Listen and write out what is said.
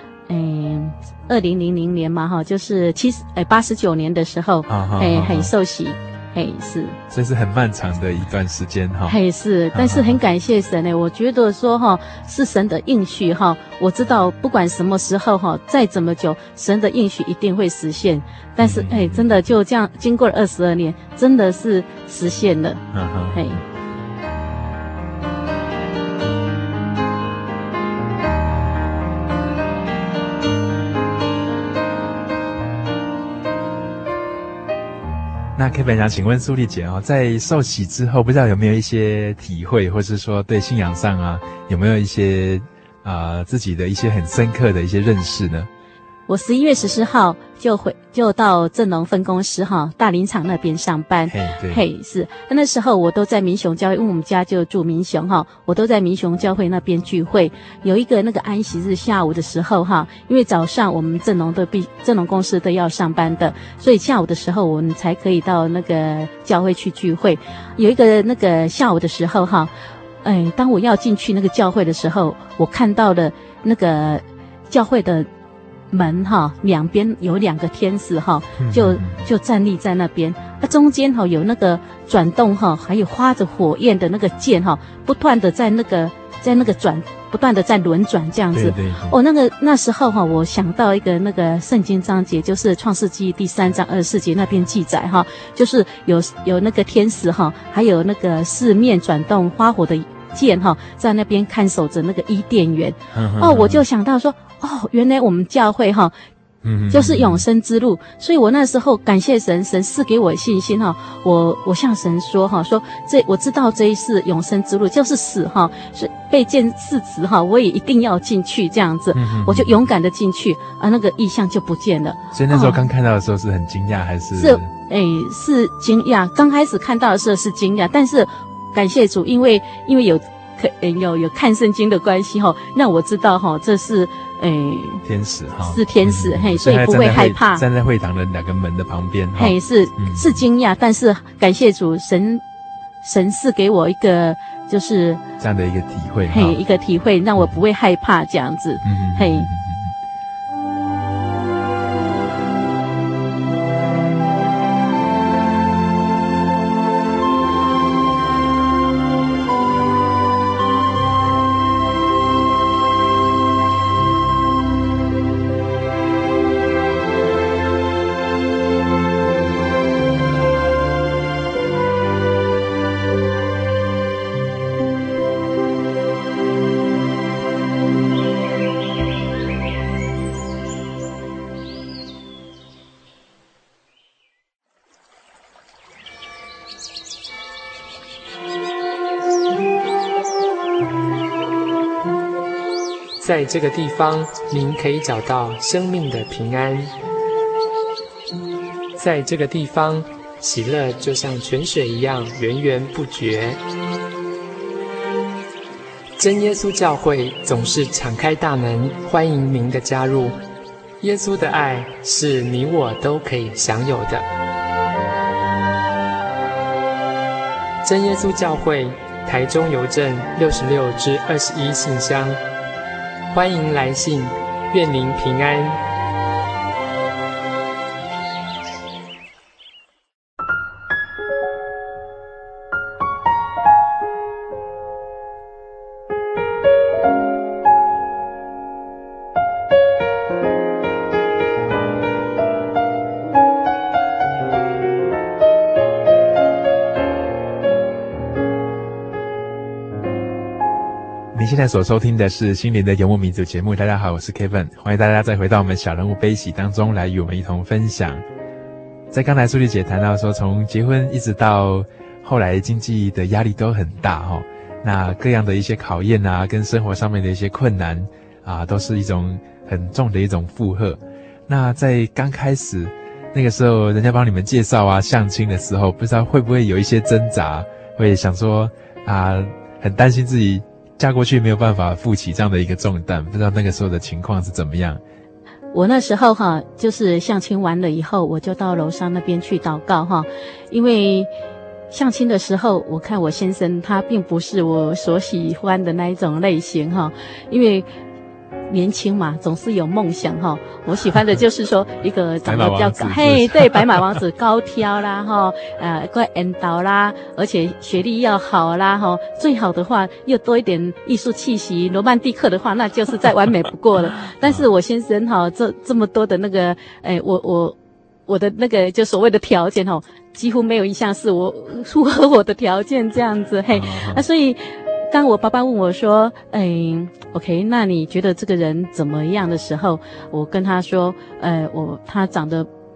嗯。二零零零年嘛，哈，就是七十诶八十九年的时候，哎，很受洗，嘿是，所以是很漫长的一段时间哈，嘿是，但是很感谢神呢，我觉得说哈是神的应许哈，我知道不管什么时候哈，再怎么久，神的应许一定会实现，但是哎，真的就这样经过了二十二年，真的是实现了，嗯哼，嘿。Kevin 想请问苏丽姐哦，在受洗之后，不知道有没有一些体会，或是说对信仰上啊，有没有一些啊、自己的一些很深刻的一些认识呢？我十一月十四号就回就到正农分公司哈大林场那边上班，嘿对，嘿是，那时候我都在民雄教会，因为我们家就住民雄哈，我都在民雄教会那边聚会。有一个那个安息日下午的时候哈，因为早上我们正农的必正农公司都要上班的，所以下午的时候我们才可以到那个教会去聚会。有一个那个下午的时候哈，哎，当我要进去那个教会的时候，我看到了那个教会的。门哈，两边有两个天使哈，就就站立在那边。它中间哈有那个转动哈，还有发着火焰的那个剑哈，不断的在那个在那个转，不断的在轮转这样子。对对对。哦，那个那时候哈，我想到一个那个圣经章节，就是创世纪第三章二十四节那边记载哈，就是有有那个天使哈，还有那个四面转动花火的剑哈，在那边看守着那个伊甸园。哦，我就想到说。哦，原来我们教会哈，嗯，就是永生之路，所以我那时候感谢神，神赐给我信心哈，我我向神说哈，说这我知道这一世永生之路就是死哈，是被剑刺死哈，我也一定要进去这样子，我就勇敢的进去，啊，那个意象就不见了。所以那时候刚看到的时候是很惊讶，还是？是，哎，是惊讶。刚开始看到的时候是惊讶，但是感谢主，因为因为有可有有看圣经的关系哈，让我知道哈，这是。哎，天使哈，是天使、嗯、嘿，所以不会害怕。站在会堂的两个门的旁边，嘿，是、嗯、是惊讶，但是感谢主神，神是给我一个就是这样的一个体会，嘿，一个体会让我不会害怕这样子，嗯、嘿。这个地方，您可以找到生命的平安。在这个地方，喜乐就像泉水一样源源不绝。真耶稣教会总是敞开大门，欢迎您的加入。耶稣的爱是你我都可以享有的。真耶稣教会，台中邮政六十六至二十一信箱。欢迎来信，愿您平安。所收听的是《心灵的游牧民族》节目。大家好，我是 Kevin，欢迎大家再回到我们小人物悲喜当中来与我们一同分享。在刚才苏丽姐谈到说，从结婚一直到后来经济的压力都很大哈，那各样的一些考验啊，跟生活上面的一些困难啊，都是一种很重的一种负荷。那在刚开始那个时候，人家帮你们介绍啊、相亲的时候，不知道会不会有一些挣扎，会想说啊，很担心自己。嫁过去没有办法负起这样的一个重担，不知道那个时候的情况是怎么样。我那时候哈，就是相亲完了以后，我就到楼上那边去祷告哈，因为相亲的时候，我看我先生他并不是我所喜欢的那一种类型哈，因为。年轻嘛，总是有梦想哈。我喜欢的就是说一个长得比较高，嘿，对，白马王子高挑啦哈，呃，怪缘投啦，而且学历要好啦哈，最好的话又多一点艺术气息，罗曼蒂克的话，那就是再完美不过了。但是我先生哈，这这么多的那个，哎，我我我的那个就所谓的条件哈，几乎没有一项是我符合我的条件这样子嘿，啊，所以。当我爸爸问我说：“哎，OK，那你觉得这个人怎么样的时候？”我跟他说：“呃，我他长得